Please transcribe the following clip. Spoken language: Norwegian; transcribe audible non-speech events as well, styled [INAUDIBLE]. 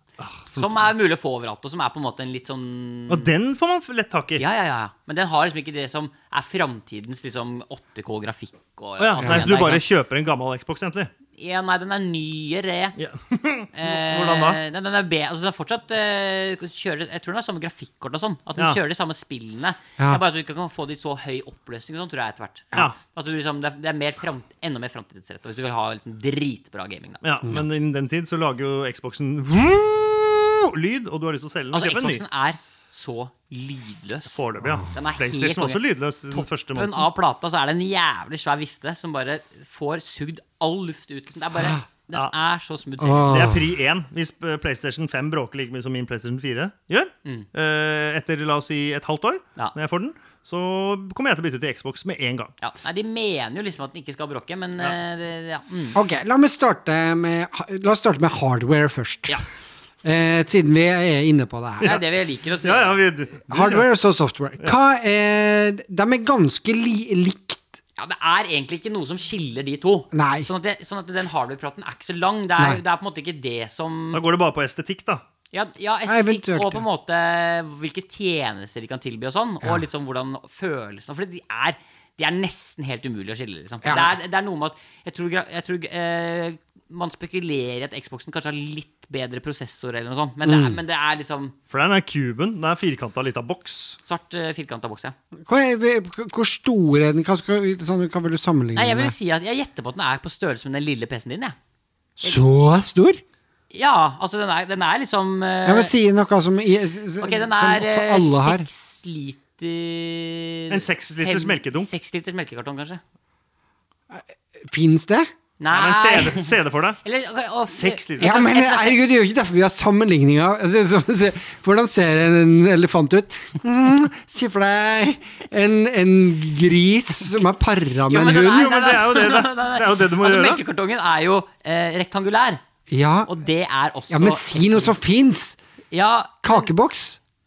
Som er mulig å få overalt, og som er på en måte en litt sånn Ah, Og den får man lett tak i. Ja, ja, ja. Men den har liksom ikke det som er framtidens liksom 8K-grafikk. Å og ja, alt Nei, det så du der, bare ikke sant? kjøper en gammel Xbox, egentlig? ja, Nei, den er nyere. Ja. Eh, Hvordan da? Den, den, er be, altså den er fortsatt eh, kjører, Jeg tror den har samme grafikkort og sånn. At den Ja. kjører de samme spillene. Det Ja. er bare at du ikke kan få de så høy oppløsning og sånn, tror jeg etter hvert. Ja. At du liksom, det er, det er mer fram, enda mer framtidsrettet hvis du vil ha liksom, dritbra gaming. da [LAUGHS] ja, Men innen den tid så lager jo Xboxen lyd, og du har lyst til å selge den og Altså, kjøpe en ny. Xboxen er så lydløs. Foreløpig, Den er ja. helt PlayStation er også konge. lydløs den første Toppen måneden. av plata så er det en jævlig svær vifte som bare får sugd all luft ut. liksom. Det er bare Den Ah, Ja. er så smooth. sailing. Det Åh. er pri én hvis eh, PlayStation 5 bråker like mye som min PlayStation 4 gjør. Eh, Etter la oss si et halvt år, Mm. Ja. når jeg får den, så kommer jeg til å bytte ut til Xbox med en gang. Ja. Nei, de mener jo liksom at den ikke skal bråke, men eh, det, ja. Mm. Ok, la, meg starte med, la oss starte med hardware først. ja. Eh, siden vi er inne på det her. Det er det vi liker å spille. Ja, ja, vi, du- du- Hardware og så software. Hva er, de er ganske li likt. Ja, Det er egentlig ikke noe som skiller de to. Nei. Sånn at, det, sånn at den hardware-praten er ikke så lang. Det er, Nei. det er på en måte ikke det som Da går det bare på estetikk, da. Ja, ja estetikk eventuelt, og på en ja. måte hvilke tjenester de kan tilby og sånn. Og litt sånn hvordan følelsene For de er de er nesten helt umulig å skille. Liksom. Ja. Det, er, det er noe med at Jeg tror, gra- jeg tror eh, man spekulerer i at Xboxen kanskje har litt bedre prosessor, eller noe sånt, men, Mm. det, er, men det er liksom For det er den der kuben. Den er firkanta lita boks. svart, eh, firkanta boks. Ja. Hvor, er- hvor stor er den? Hva, skal, sånn, hva vil du sammenligne Nei, jeg den vil med? si at jeg gjetter på at den er på størrelse med den lille PC-en din. jeg. Så stor? Ja, altså den er, den er liksom eh, Jeg vil si noe som, i, s- Ok, den som er for eh, alle her. seks liter En seks liters fem- melkedunk. Seks liters melkekartong, kanskje. Fins det? Nei! Ja, men se, det- se det for deg. [LAUGHS] Eller, ok, og- Seks liter. Ja, men Et eller annet- herregud, Det er jo ikke derfor vi har sammenligninger. Det er som å se- Hvordan ser en elefant ut? Mm, Se for deg en, en gris som er Jo, para med en den hund. Jo, men det er jo det det- [LAUGHS] Nei, nei, nei. det er jo det du må altså, gjøre. Melkekartongen er jo eh, rektangulær, Ja, og det er også ja, men si noe som fins! Ja, Kakeboks.